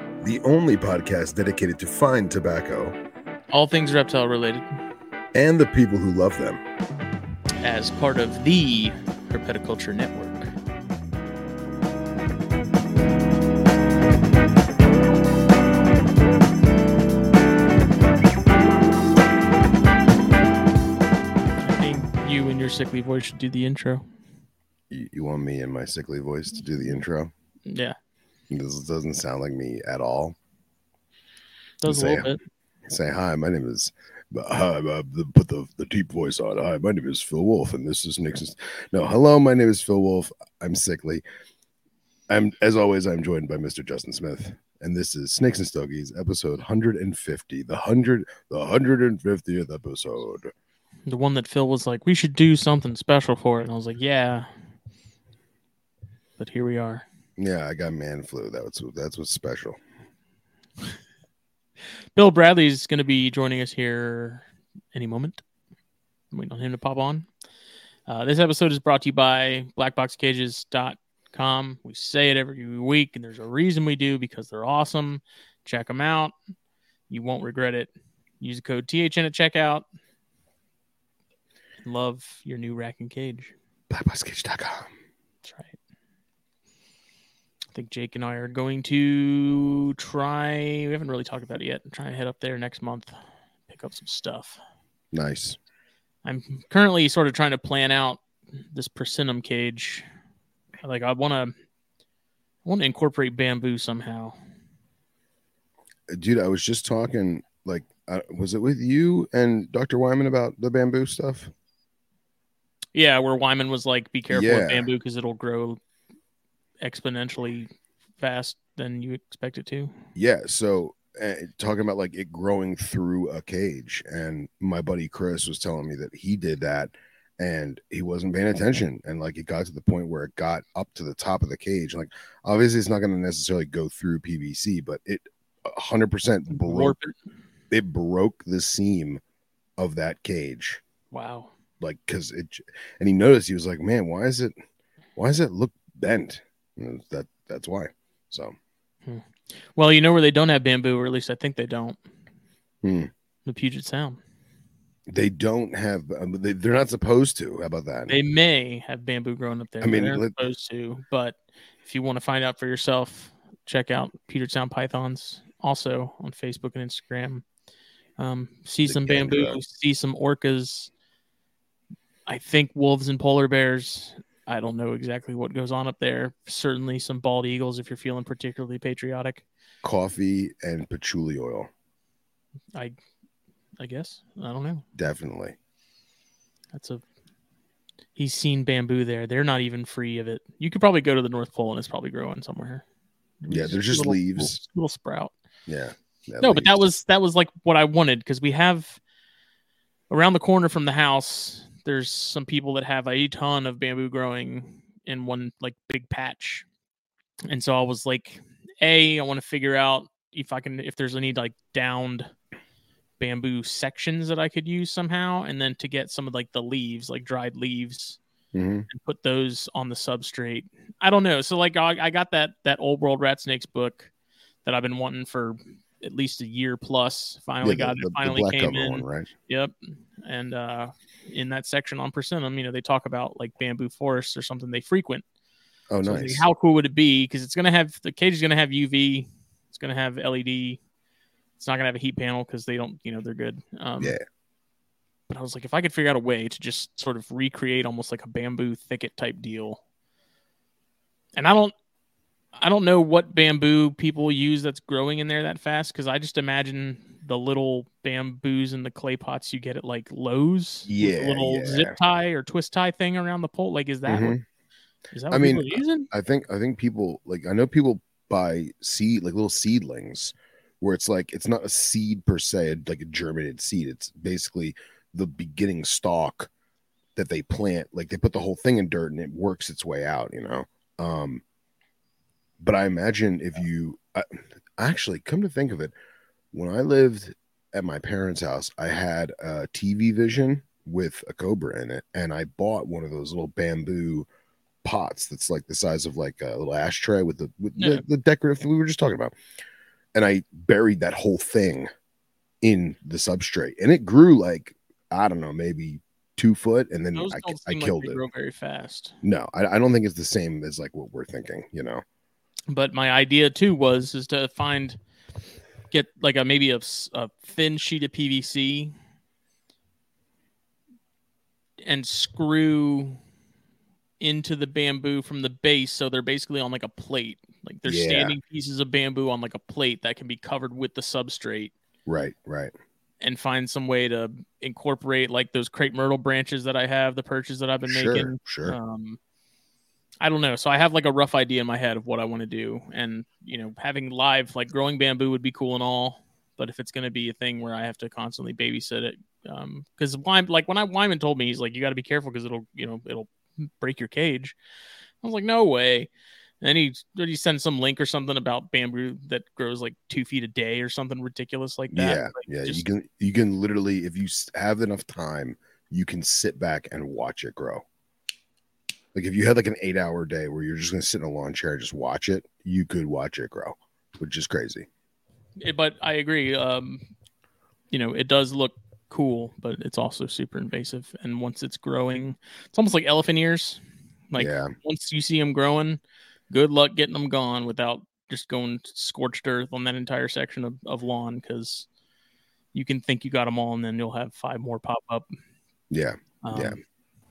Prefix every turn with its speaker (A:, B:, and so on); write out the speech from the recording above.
A: the only podcast dedicated to fine tobacco,
B: all things reptile related,
A: and the people who love them.
B: As part of the Herpetoculture Network. Sickly voice should do the intro.
A: You, you want me in my sickly voice to do the intro?
B: Yeah.
A: This doesn't sound like me at all.
B: Does say, a little bit.
A: Say hi. My name is. Hi, uh, put the, the deep voice on. Hi, my name is Phil Wolf, and this is Nixon. No, hello, my name is Phil Wolf. I'm sickly. I'm as always. I'm joined by Mr. Justin Smith, and this is Snakes and Stogies, episode 150, the hundred, the 150th episode
B: the one that Phil was like, we should do something special for it. And I was like, yeah. But here we are.
A: Yeah, I got man flu. That's that's what's special.
B: Bill Bradley's going to be joining us here any moment. I'm waiting on him to pop on. Uh, this episode is brought to you by blackboxcages.com. We say it every week, and there's a reason we do because they're awesome. Check them out. You won't regret it. Use the code THN at checkout love your new rack and cage.
A: Blackboxcage.com.
B: That's right. I think Jake and I are going to try. We haven't really talked about it yet. Try and head up there next month, pick up some stuff.
A: Nice.
B: I'm currently sort of trying to plan out this persimmon cage. Like I want to, I want to incorporate bamboo somehow.
A: Dude, I was just talking. Like, uh, was it with you and Dr. Wyman about the bamboo stuff?
B: Yeah, where Wyman was like, "Be careful yeah. with bamboo because it'll grow exponentially fast than you expect it to."
A: Yeah. So uh, talking about like it growing through a cage, and my buddy Chris was telling me that he did that, and he wasn't paying attention, and like it got to the point where it got up to the top of the cage. Like obviously, it's not going to necessarily go through PVC, but it 100% broke. It broke the seam of that cage.
B: Wow
A: like because it and he noticed he was like man why is it why does it look bent? That that's why so.
B: Hmm. well you know where they don't have bamboo or at least i think they don't.
A: Hmm.
B: the puget sound.
A: They don't have um, they, they're not supposed to. How about that?
B: They may have bamboo growing up there. I mean they're let, supposed to but if you want to find out for yourself check out puget sound pythons also on facebook and instagram. Um, see some bamboo see some orcas I think wolves and polar bears. I don't know exactly what goes on up there. Certainly some bald eagles if you're feeling particularly patriotic.
A: Coffee and patchouli oil.
B: I I guess. I don't know.
A: Definitely.
B: That's a he's seen bamboo there. They're not even free of it. You could probably go to the North Pole and it's probably growing somewhere.
A: Yeah, there's just
B: little,
A: leaves.
B: Little, little sprout.
A: Yeah.
B: No, leaves. but that was that was like what I wanted because we have around the corner from the house there's some people that have a ton of bamboo growing in one like big patch. And so I was like, A, I want to figure out if I can if there's any like downed bamboo sections that I could use somehow, and then to get some of like the leaves, like dried leaves,
A: mm-hmm.
B: and put those on the substrate. I don't know. So like I, I got that that old world rat snakes book that I've been wanting for at least a year plus. Finally yeah, got the, it. Finally came in. One,
A: right?
B: Yep. And uh, in that section on Persimmon, you know, they talk about like bamboo forests or something they frequent.
A: Oh,
B: so
A: nice.
B: how cool would it be? Because it's going to have the cage is going to have UV. It's going to have LED. It's not going to have a heat panel because they don't, you know, they're good. Um,
A: yeah.
B: But I was like, if I could figure out a way to just sort of recreate almost like a bamboo thicket type deal, and I don't, I don't know what bamboo people use that's growing in there that fast because I just imagine the little bamboos and the clay pots you get at like Lowe's.
A: Yeah,
B: little
A: yeah.
B: zip tie or twist tie thing around the pole. Like, is that mm-hmm. what? Is that what
A: I mean, I think I think people like I know people buy seed like little seedlings where it's like it's not a seed per se, like a germinated seed. It's basically the beginning stalk that they plant. Like they put the whole thing in dirt and it works its way out. You know. Um, but I imagine if you uh, actually come to think of it, when I lived at my parents' house, I had a TV vision with a cobra in it, and I bought one of those little bamboo pots that's like the size of like a little ashtray with the with
B: Yeah.
A: the, the decorative we were just talking about. And I buried that whole thing in the substrate, and it grew like I don't know, maybe two foot, and then
B: Those
A: I, I killed
B: like
A: it.
B: grow very fast.
A: No, I, I don't think it's the same as like what we're thinking. You know,
B: But my idea too was is to find get like a maybe a, a thin sheet of PVC and screw into the bamboo from the base so they're basically on like a plate. Like they're
A: Yeah.
B: standing pieces of bamboo on like a plate that can be covered with the substrate
A: right, right.
B: and find some way to incorporate like those crepe myrtle branches that I have, the perches that I've been
A: Sure,
B: making.
A: sure.
B: Um, I don't know. So I have like a rough idea in my head of what I want to do, and you know, having live like growing bamboo would be cool and all, but if it's going to be a thing where I have to constantly babysit it, um, because Wyman, like when I Wyman told me he's like, you got to be careful because it'll you know it'll break your cage. I was like, no way. And then he he send some link or something about bamboo that grows like two feet a day or something ridiculous like that.
A: yeah,
B: Like,
A: yeah. You can you can literally, if you have enough time, you can sit back and watch it grow. Like if you had like an eight hour day where you're just gonna sit in a lawn chair and just watch it, you could watch it grow, which is crazy.
B: but I agree. Um, you know, it does look cool, but it's also super invasive. And once it's growing, it's almost like elephant ears. Like
A: yeah,
B: once you see them growing, good luck getting them gone without just going scorched earth on that entire section of, of lawn because you can think you got them all, and then you'll have five more pop up.
A: yeah.
B: Um,
A: Yeah.